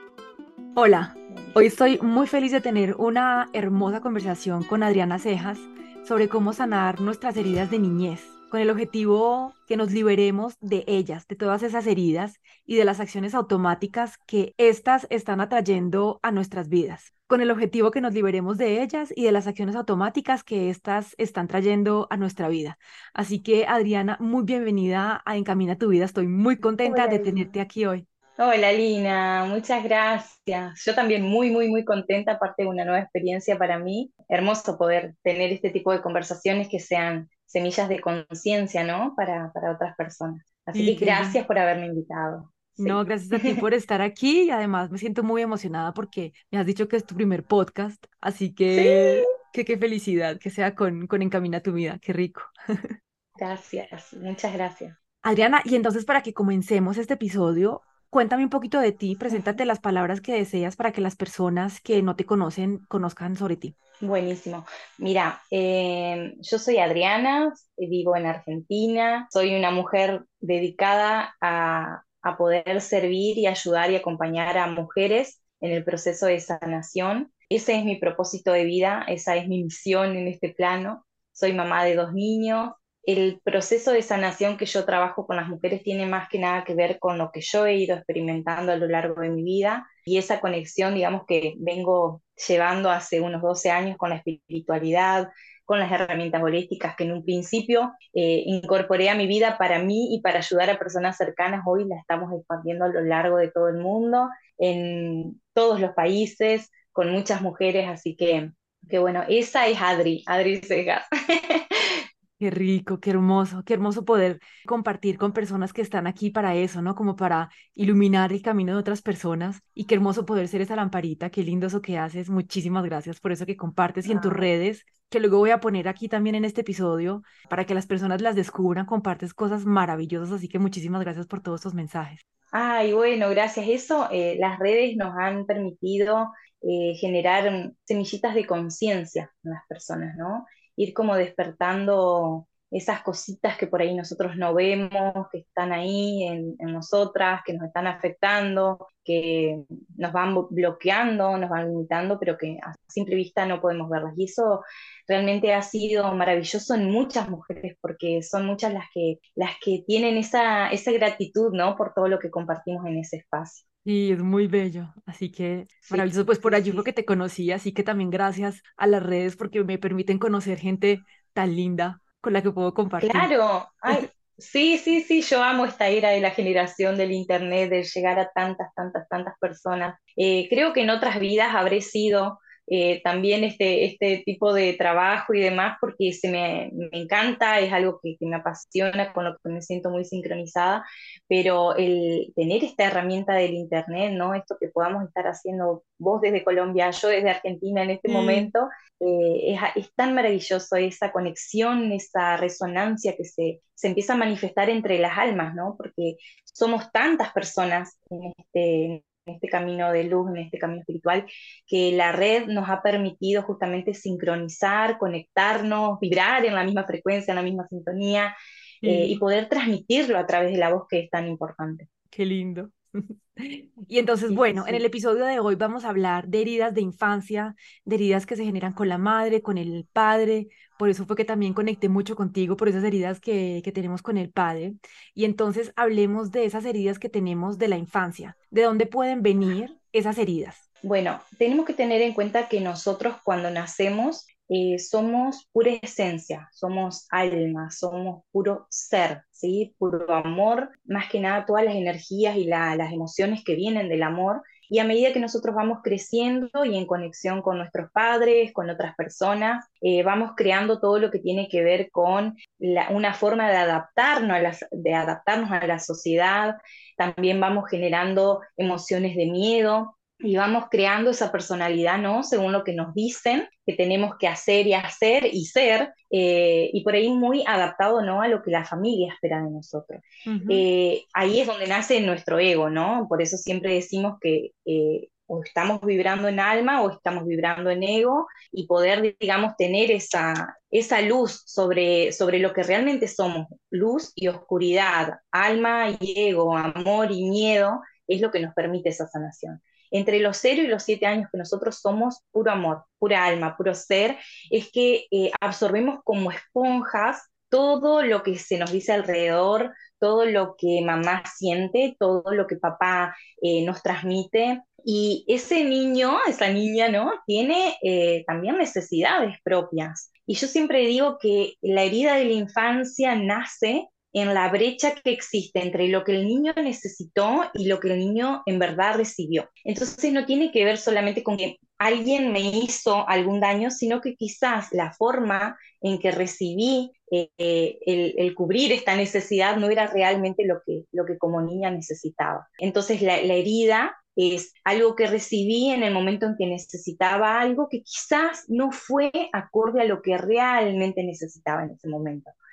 Hola, hoy estoy muy feliz de tener una hermosa conversación con Adriana Cejas sobre cómo sanar nuestras heridas de niñez con el objetivo que nos liberemos de ellas, de todas esas heridas y de las acciones automáticas que éstas están atrayendo a nuestras vidas, con el objetivo que nos liberemos de ellas y de las acciones automáticas que éstas están trayendo a nuestra vida. Así que, Adriana, muy bienvenida a Encamina tu vida. Estoy muy contenta de tenerte aquí hoy. Hola Lina, muchas gracias. Yo también muy, muy, muy contenta, aparte de una nueva experiencia para mí. Hermoso poder tener este tipo de conversaciones que sean semillas de conciencia, ¿no? Para, para, otras personas. Así que gracias por haberme invitado. No, gracias a ti por estar aquí y además me siento muy emocionada porque me has dicho que es tu primer podcast, así que qué felicidad que sea con, con Encamina tu vida, qué rico. Gracias, muchas gracias. Adriana, y entonces para que comencemos este episodio, Cuéntame un poquito de ti, preséntate las palabras que deseas para que las personas que no te conocen conozcan sobre ti. Buenísimo. Mira, eh, yo soy Adriana, vivo en Argentina, soy una mujer dedicada a, a poder servir y ayudar y acompañar a mujeres en el proceso de sanación. Ese es mi propósito de vida, esa es mi misión en este plano. Soy mamá de dos niños, el proceso de sanación que yo trabajo con las mujeres tiene más que nada que ver con lo que yo he ido experimentando a lo largo de mi vida y esa conexión, digamos, que vengo llevando hace unos 12 años con la espiritualidad, con las herramientas holísticas que en un principio eh, incorporé a mi vida para mí y para ayudar a personas cercanas. Hoy la estamos expandiendo a lo largo de todo el mundo, en todos los países, con muchas mujeres, así que, que bueno, esa es Adri, Adri Segas. Qué rico, qué hermoso, qué hermoso poder compartir con personas que están aquí para eso, ¿no? Como para iluminar el camino de otras personas y qué hermoso poder ser esa lamparita, qué lindo eso que haces. Muchísimas gracias por eso que compartes y en tus redes, que luego voy a poner aquí también en este episodio para que las personas las descubran, compartes cosas maravillosas, así que muchísimas gracias por todos estos mensajes. Ay, bueno, gracias. Eso, eh, las redes nos han permitido eh, generar semillitas de conciencia en las personas, ¿no? Ir como despertando esas cositas que por ahí nosotros no vemos, que están ahí en, nosotras, que nos están afectando, que nos van bloqueando, nos van limitando, pero que a simple vista no podemos verlas. Y eso realmente ha sido maravilloso en muchas mujeres, porque son muchas las que, las que tienen esa, esa gratitud, ¿no? Por todo lo que compartimos en ese espacio. Sí, es muy bello, así que maravilloso, pues por allí fue que te conocí, así que también gracias a las redes porque me permiten conocer gente tan linda con la que puedo compartir. Claro, sí, sí, sí, yo amo esta era de la generación del Internet, de llegar a tantas, tantas, tantas personas. Eh, creo que en otras vidas habré sido eh, también este, este tipo de trabajo y demás, porque se me, me encanta, es algo que, que, me apasiona, con lo que me siento muy sincronizada, pero el tener esta herramienta del Internet, ¿no? Esto que podamos estar haciendo vos desde Colombia, yo desde Argentina en este momento, eh, es, es, tan maravilloso esa conexión, esa resonancia que se, se empieza a manifestar entre las almas, ¿no? Porque somos tantas personas en este, en este camino de luz, en este camino espiritual, que la red nos ha permitido justamente sincronizar, conectarnos, vibrar en la misma frecuencia, en la misma sintonía eh, y poder transmitirlo a través de la voz que es tan importante. Qué lindo. Y entonces, bueno, en el episodio de hoy vamos a hablar de heridas de infancia, de heridas que se generan con la madre, con el padre. Por eso fue que también conecté mucho contigo, por esas heridas que, que tenemos con el padre. Y entonces hablemos de esas heridas que tenemos de la infancia, de dónde pueden venir esas heridas. Bueno, tenemos que tener en cuenta que nosotros cuando nacemos eh, somos pura esencia, somos alma, somos puro ser, ¿sí? puro amor, más que nada todas las energías y las emociones que vienen del amor. Y a medida que nosotros vamos creciendo y en conexión con nuestros padres, con otras personas, eh, vamos creando todo lo que tiene que ver con una forma de adaptarnos, a de adaptarnos a la sociedad, también vamos generando emociones de miedo, y vamos creando esa personalidad, ¿no? Según lo que nos dicen que tenemos que hacer y hacer y ser, eh, y por ahí muy adaptado, ¿no? A lo que la familia espera de nosotros. Eh, ahí es donde nace nuestro ego, ¿no? Por eso siempre decimos que eh, o estamos vibrando en alma o estamos vibrando en ego y poder, digamos, tener esa, esa luz sobre, sobre lo que realmente somos, luz y oscuridad, alma y ego, amor y miedo, es lo que nos permite esa sanación entre los 0 y los 7 años que nosotros somos puro amor, pura alma, puro ser, es que eh, absorbemos como esponjas todo lo que se nos dice alrededor, todo lo que mamá siente, todo lo que papá eh, nos transmite. Y ese niño, esa niña, ¿no? Tiene eh, también necesidades propias. Y yo siempre digo que la herida de la infancia nace en la brecha que existe entre lo que el niño necesitó y lo que el niño en verdad recibió. Entonces no tiene que ver solamente con que alguien me hizo algún daño, sino que quizás la forma en que recibí eh, el, cubrir esta necesidad no era realmente lo que, lo que como niña necesitaba. Entonces la, la herida es algo que recibí en el momento en que necesitaba algo que quizás no fue acorde a lo que realmente necesitaba en ese momento.